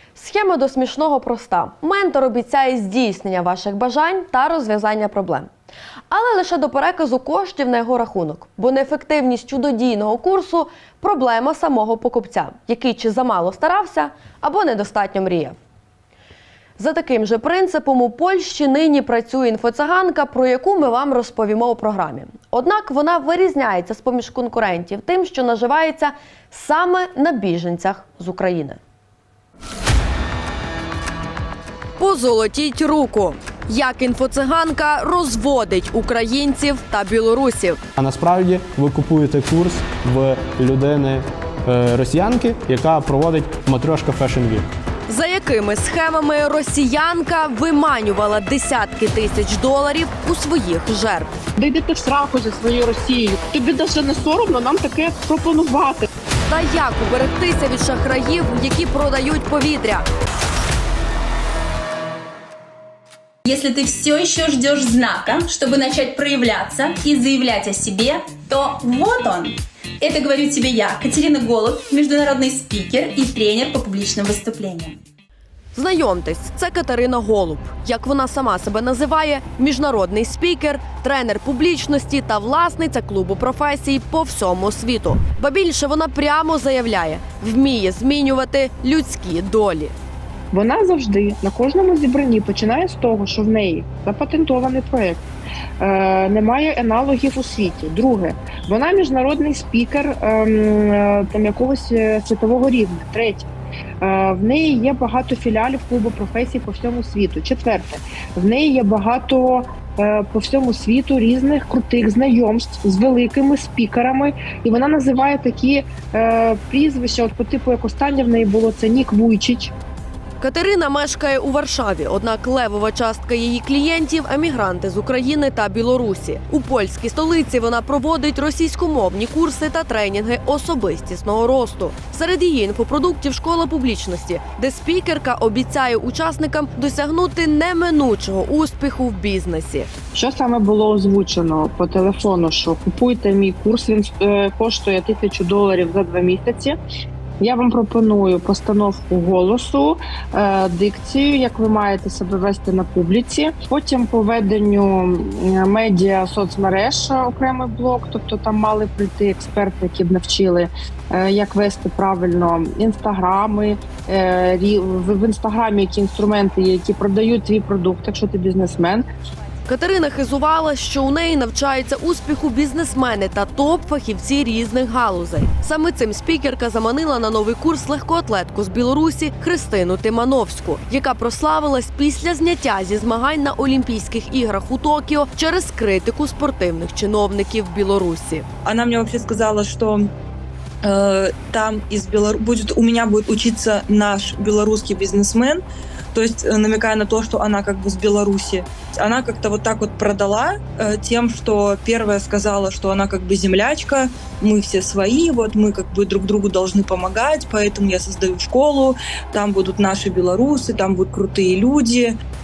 Схема до смішного проста: ментор обіцяє здійснення ваших бажань та розв'язання проблем. Але лише до переказу коштів на його рахунок, бо неефективність чудодійного курсу проблема самого покупця, який чи замало старався або недостатньо мріяв. За таким же принципом у Польщі нині працює інфоциганка, про яку ми вам розповімо у програмі. Однак вона вирізняється з поміж конкурентів тим, що наживається саме на біженцях з України. Позолотіть руку. Як інфоциганка розводить українців та білорусів. А насправді ви купуєте курс в людини е, росіянки, яка проводить матрешка Fashion Week. За якими схемами росіянка виманювала десятки тисяч доларів у своїх жертв. Де йдете в сраку зі своєю Росією. Тобі навіть не соромно нам таке пропонувати. Та як уберегтися від шахраїв, які продають повітря? Если ты все еще ждешь знака, чтобы начать проявляться и заявлять о себе, то вот он! Это говорю тебе я, Катерина Голуб, международний спікер і тренер по публічним виступлениям. Знайомтесь, це Катерина Голуб. Як вона сама себе називає, міжнародний спікер, тренер публічності та власниця клубу професій по всьому світу. Ба більше вона прямо заявляє, вміє змінювати людські долі. Вона завжди на кожному зібранні починає з того, що в неї запатентований проект. Е, немає аналогів у світі. Друге, вона міжнародний спікер ем, е, там якогось е, світового рівня. Третє. Е, В неї є багато філіалів клубу професій по всьому світу. Четверте, в неї є багато е, по всьому світу різних крутих знайомств з великими спікерами, і вона називає такі прізвища, от по типу, як останнє в неї було це Нік Вуйчич. Катерина мешкає у Варшаві, однак левова частка її клієнтів емігранти з України та Білорусі. У польській столиці вона проводить російськомовні курси та тренінги особистісного росту. Серед її інфопродуктів школа публічності, де спікерка обіцяє учасникам досягнути неминучого успіху в бізнесі. Що саме було озвучено по телефону? Що купуйте мій курс, він е, коштує тисячу доларів за два місяці. Я вам пропоную постановку голосу, е, дикцію, як ви маєте себе вести на публіці. Потім по веденню е, медіа соцмереж е, окремий блок, тобто там мали прийти експерти, які б навчили, як вести правильно інстаграми. В інстаграмі які інструменти які продають твій продукт, якщо ти бізнесмен. Катерина хизувала, що у неї навчаються успіху бізнесмени та топ-фахівці різних галузей. Саме цим спікерка заманила на новий курс легкоатлетку з Білорусі Христину Тимановську, яка прославилась після зняття зі змагань на Олімпійських іграх у Токіо через критику спортивних чиновників Білорусі. она мне вообще сказала, что э, там из Белор... будет у меня будет учиться наш белорусский бизнесмен, то есть э, намекая на то, что она как бы с Беларуси. Она как-то вот так вот продала э, тем, что первая сказала, что она как бы землячка, мы все свои, вот мы как бы друг другу должны помогать, поэтому я создаю школу, там будут наши белорусы, там будут крутые люди.